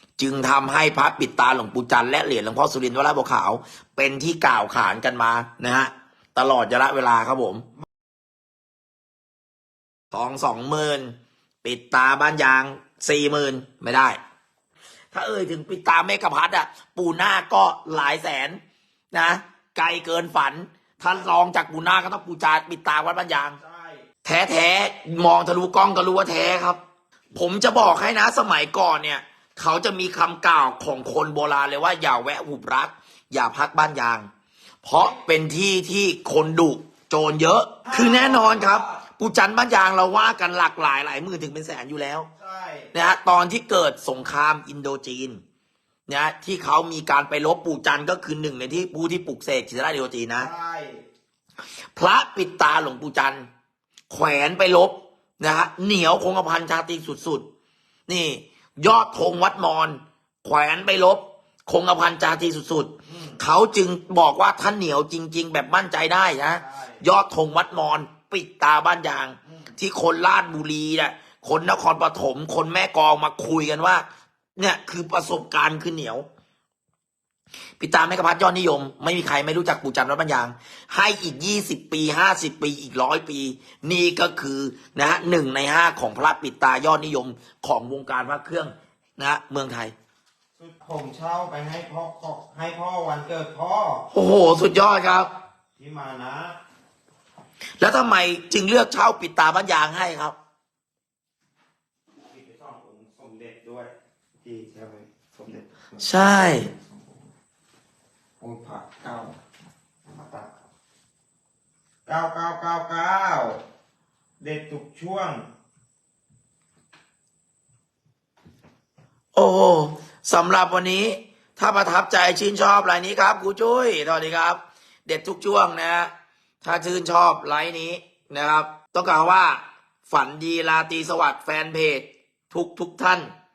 จึงทำให้พระปิดตาหลวงปู่จันทร์และเหรียญหลวงพ่อสุรินทร์วัดลาบัวขาว เป็นที่กล่าวขานกันมานะฮะตลอดระยะเวลาครับผมทองสองหมื่นปิดตาบ้านยางสี่หมื่นไม่ได้ ถ้าเอ่ยถึงปิดตาเมกะพัดอะปูหน้าก็หลายแสนนะไกลเกินฝันถ้าลองจากปูหน้าก็ต้องปูจาปิดตาวัดบ้านยางใช่แท้แท้ๆมองทะลุกล้องก็รู้ว่าแท้ครับ ผมจะบอกให้นะสมัยก่อนเนี่ย เขาจะมีคำกล่าวของคนโบราณเลยว่าอย่าแวะหุบรัก อย่าพักบ้านยาง เพราะเป็นที่ที่คนดุโจรเยอะ คือแน่นอนครับ ปูจันทร์บ้านยางเราว่ากันหลักหลายหลายหมื่นถึงเป็นแสนอยู่แล้วใช่นะฮะตอนที่เกิดสงครามอินโดจีนนะฮะที่เขามีการไปลบปู่จันทร์ก็คือหนึ่งในที่ผู้ที่ปลุกเสกจิตรราชอินโดจีนนะ ใช่พระปิดตาหลวงปู่จันทร์แขวนไปลบนะฮะเหนียวคงกระพันชาตรีสุดๆ นี่ ยอดธงวัดมอนแขวนไปลบ คงกระพันชาตรีสุดอืมๆเขาจึงบอกว่าท่านเหนียวจริง ๆ แบบมั่นใจได้นะใช่ยอดธงวัดมอนปิดตาบ้านยางอืมที่คนลาดบุรีเนี่ยคนนครปฐมคนแม่กลองมาคุยกันว่า เนี่ยคือประสบการณ์คือเหนียว ปิตาแม่กระพัดยอดนิยม ไม่มีใครไม่รู้จักปู่จันทร์วัดบรรยาง ให้อีกยี่สิบปีห้าสิบปีอีกร้อยปี นี่ก็คือนะฮะหนึ่งในห้าของพระปิตายอดนิยมของวงการพระเครื่องนะฮะเมืองไทยสุดผมเช่าไปให้พ่อขอให้พ่อวันเกิดพ่อโอ้โห สุดยอดครับ ที่มานะ แล้วทำไมจึงเลือกเช่าปิดตาบ้านยางให้ครับที่ไปซ่อนองค์สมเด็จด้วย ที่ใช่ไหมสมเด็จ ใช่ องค์พระเก้ามาตัดเก้าเก้าเก้าเก้าเด็ดทุกช่วง โอ้สำหรับวันนี้ ถ้าประทับใจชื่นชอบไลน์นี้ครับครูจุ้ยสวัสดีครับ เด็ดทุกช่วงนะฮะถ้าชื่นชอบไลน์นี้นะครับ ต้องกล่าวว่า ฝันดีราตีสวัสดิ์แฟนเพจ ทุกทุกท่าน